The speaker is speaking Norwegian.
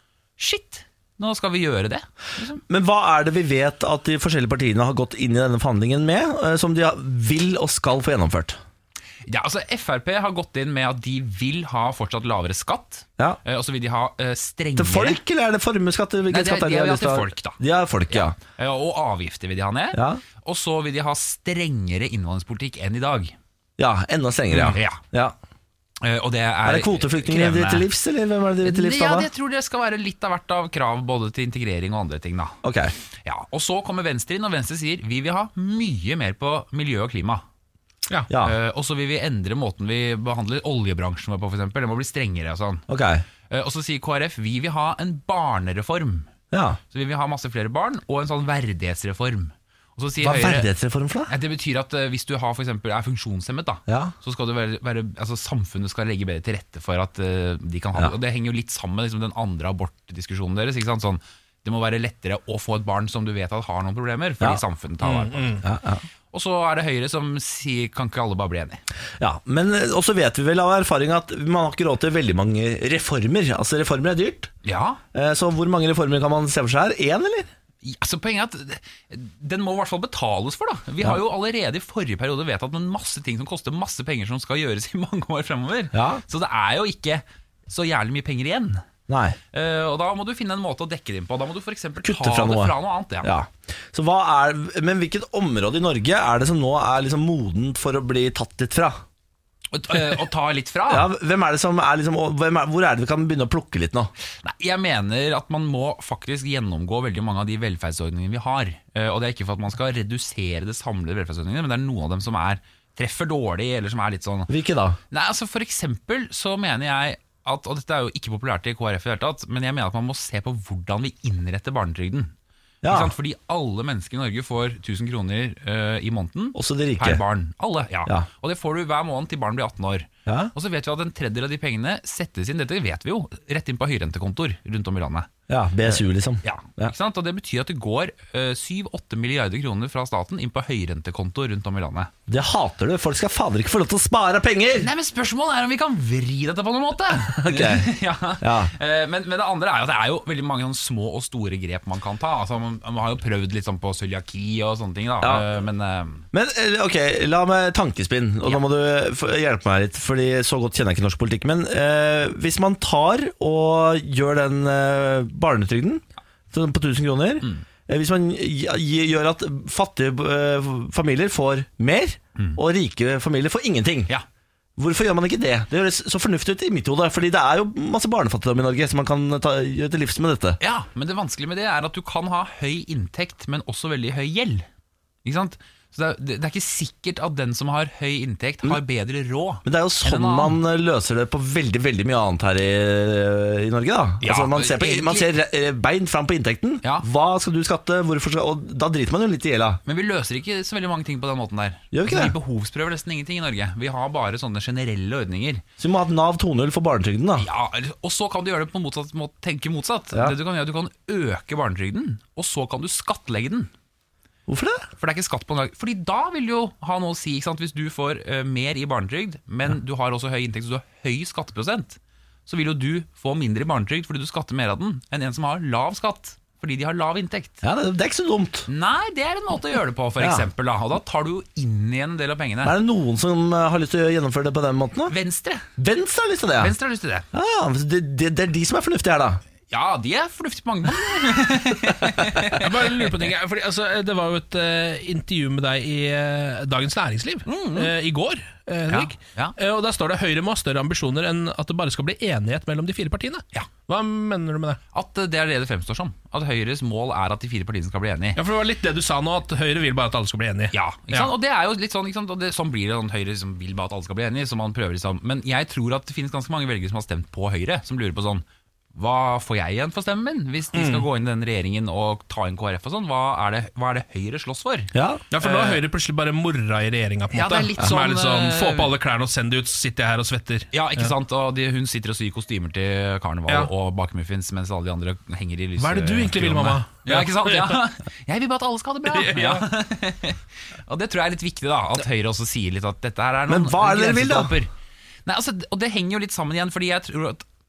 Shit! Nå skal vi gjøre det. Liksom. Men hva er det vi vet at de forskjellige partiene har gått inn i denne forhandlingen med, eh, som de har- vil og skal få gjennomført? Ja, altså Frp har gått inn med at de vil ha fortsatt lavere skatt. Ja. eh, Og så vil de ha eh, strengere Til folk, eller er det formuesskatt? Nei, det er- de er til folk, da. De er folk, ja. eh, Og avgifter vil de ha ned. Ja. Og så vil de ha strengere innvandringspolitikk enn i dag. Ja, Enda strengere, ja. Ja. ja. Eh, Og det er, Er det kvoteflyktninger de vil til livs, eller hvem er det de vil til livs da? Ja, da? jeg tror det skal være litt av hvert av krav både til integrering og andre ting. da Ok, Ja, Og så kommer Venstre inn, og Venstre sier vi vil ha mye mer på miljø og klima. ja. Eh, og så vil vi endre måten vi behandler oljebransjen vår på, f.eks. Det må bli strengere og sånn. ok. Eh, og så sier KrF vi vil ha en barnereform. Ja. Så vi vil ha masse flere barn, og en sånn verdighetsreform. Og så sier Hva er Høyre- verdighetsreform for noe? Ja, Det betyr at eh, hvis du har, for eksempel, er funksjonshemmet, da, Ja. så skal du være, være, altså, samfunnet skal legge bedre til rette for at eh, de kan ha Ja. det. Og det henger jo litt sammen med liksom, den andre abortdiskusjonen deres. Ikke sant? Sånn, det må være lettere å få et barn som du vet at har noen problemer, Ja. fordi Mm. samfunnet tar vare på det. Og så er det Høyre som sier kan ikke alle bare bli enige. Ja, men eh, også vet vi vel av erfaring at man har ikke råd til veldig mange reformer. Altså, reformer er dyrt. Ja, Eh, Så hvor mange reformer kan man se for seg her? Én, eller? Ja, altså Poenget er at den må i hvert fall betales for. da Vi har jo allerede i forrige periode vedtatt en masse ting som koster masse penger, som skal gjøres i mange år fremover. Ja. Så det er jo ikke så jævlig mye penger igjen. Nei. Eh, og Da må du finne en måte å dekke det inn på. Da må du for eksempel Kutte ta fra det noe. fra noe annet. Ja. Ja. Så hva er, men hvilket område i Norge er det som nå er liksom modent for å bli tatt litt fra? Og, eh, og ta litt fra. Ja, hvem er det som er liksom, og hvem er, hvor er det vi kan begynne å plukke litt nå? Nei, jeg mener at man må faktisk gjennomgå veldig mange av de velferdsordningene vi har. Eh, og det er ikke for at man skal redusere det samlede velferdsordningene, men det er noen av dem som er, treffer dårlig, eller som er litt sånn Hvilke da? Nei, altså For eksempel så mener jeg at, og dette er jo ikke populært i KrF i det hele tatt, men jeg mener at man må se på hvordan vi innretter barnetrygden. Ja. Ikke sant? Fordi alle mennesker i Norge får 1000 kroner eh, i måneden Også de rike. per barn. Alle, ja. Ja. Og det får du hver måned til barn blir 18 år. Ja. Og så vet vi at en tredjedel av de pengene settes inn dette vet vi jo, rett inn på høyrentekontor rundt om i landet. Ja, BSU liksom. Ja, ikke sant? Og Det betyr at det går eh, 7-8 milliarder kroner fra staten inn på høyrentekontor rundt om i landet. Det hater du. Folk skal fader ikke få lov til å spare penger! Nei, men Spørsmålet er om vi kan vri dette på noen måte. Ok. ja. Ja. Eh, Men, men det andre er jo at det er jo veldig mange sånne små og store grep man kan ta. Altså, man, man har jo prøvd litt sånn på cøliaki og sånne ting, da. Ja. Eh, Men eh, Men eh, ok, la meg tankespinn, og da må du f- hjelpe meg litt, Fordi så godt kjenner jeg ikke norsk politikk. Men eh, hvis man tar og gjør den eh, barnetrygden sånn på 1000 kroner eh, Hvis man gi- gi- gjør at fattige eh, familier får mer, og rike familier får ingenting ja. Hvorfor gjør man ikke det? Det høres så fornuftig ut i mitt hode. Fordi det er jo masse barnefattigdom i Norge, så man kan ta, gjøre til livs med dette. ja. Men det vanskelige med det er at du kan ha høy inntekt, men også veldig høy gjeld. Ikke sant? Så det, er, det det er ikke sikkert at den som har høy inntekt, har bedre råd. Men det er jo enn en sånn annen. man løser det på veldig veldig mye annet her i, eh, i Norge. da Ja, altså, man, ser på, egentlig- man ser eh, beint fram på inntekten. Ja. Hva skal du skatte? Hvorfor skal, og da driter man jo litt i gjelda. Men vi løser ikke så veldig mange ting på den måten der. Gjør vi ikke det? Altså, vi behovsprøver nesten ingenting i Norge. Vi har bare sånne generelle ordninger. Så vi må ha et Nav 2.0 for barnetrygden. da Ja, Og så kan du gjøre det på motsatt måte, tenke motsatt. Ja. Det du kan gjøre, du kan øke barnetrygden, og så kan du skattlegge den. Hvorfor det? For det er ikke skatt på en dag. Fordi da vil du jo ha noe å si. ikke sant? Hvis du får eh, mer i barnetrygd, men du har også høy inntekt, så du har høy skatteprosent, så vil jo du få mindre i barnetrygd fordi du skatter mer av den, enn en som har lav skatt fordi de har lav inntekt. Ja, det, det er ikke så dumt. Nei, det er en måte å gjøre det på, for Ja. eksempel. Da. Og da tar du jo inn igjen en del av pengene. Er det noen som eh, har lyst til å gjennomføre det på den måten? da? Venstre. Venstre har lyst til det. ja. Venstre har lyst til det. Ja, det, det, det er de som er fornuftige her, da. Ja, de er fornuftige på mange måter. Jeg bare lurer på en ting jeg, fordi, altså, Det var jo et eh, intervju med deg i eh, Dagens Næringsliv eh, i går. eh, Henrik Ja, Eh, Og Der står det Høyre må ha større ambisjoner enn at det bare skal bli enighet mellom de fire partiene. Ja. Hva mener du med det? At eh, det er det det fremstår som. At Høyres mål er at de fire partiene skal bli enige. Ja, for Det var litt det du sa nå, at Høyre vil bare at alle skal bli enige. Ja, ikke sant? og det er jo litt sånn, ikke sant? Og det, sånn blir det sånn, Høyre liksom, vil bare at alle skal bli enige, så man prøver liksom. Men jeg tror at det finnes ganske mange velgere som har stemt på Høyre, som lurer på sånn, hva får jeg igjen for stemmen min, hvis de Mm. skal gå inn i den regjeringen og ta inn KrF og sånn? Hva er det, hva er det Høyre slåss for? Ja. Ja, for nå er Høyre plutselig bare morra i regjeringa, på en Ja, måte. det er litt som sånn, Eh. er litt sånn eh, Få på alle klærne og send det ut, så sitter jeg her og svetter. Ja, ikke sant? Og de, hun sitter og syr kostymer til karneval Ja. og baker muffins, mens alle de andre henger i lyset. Hva er det du egentlig vil, mamma? Ja, ikke sant? Ja. Jeg vil bare at alle skal ha det bra. Ja. og det tror jeg er litt viktig, da. At Høyre også sier litt at dette her er noen Men hva er det dere vil, da? grensestolper. Nei, altså, og det henger jo litt sammen igjen, fordi jeg tror at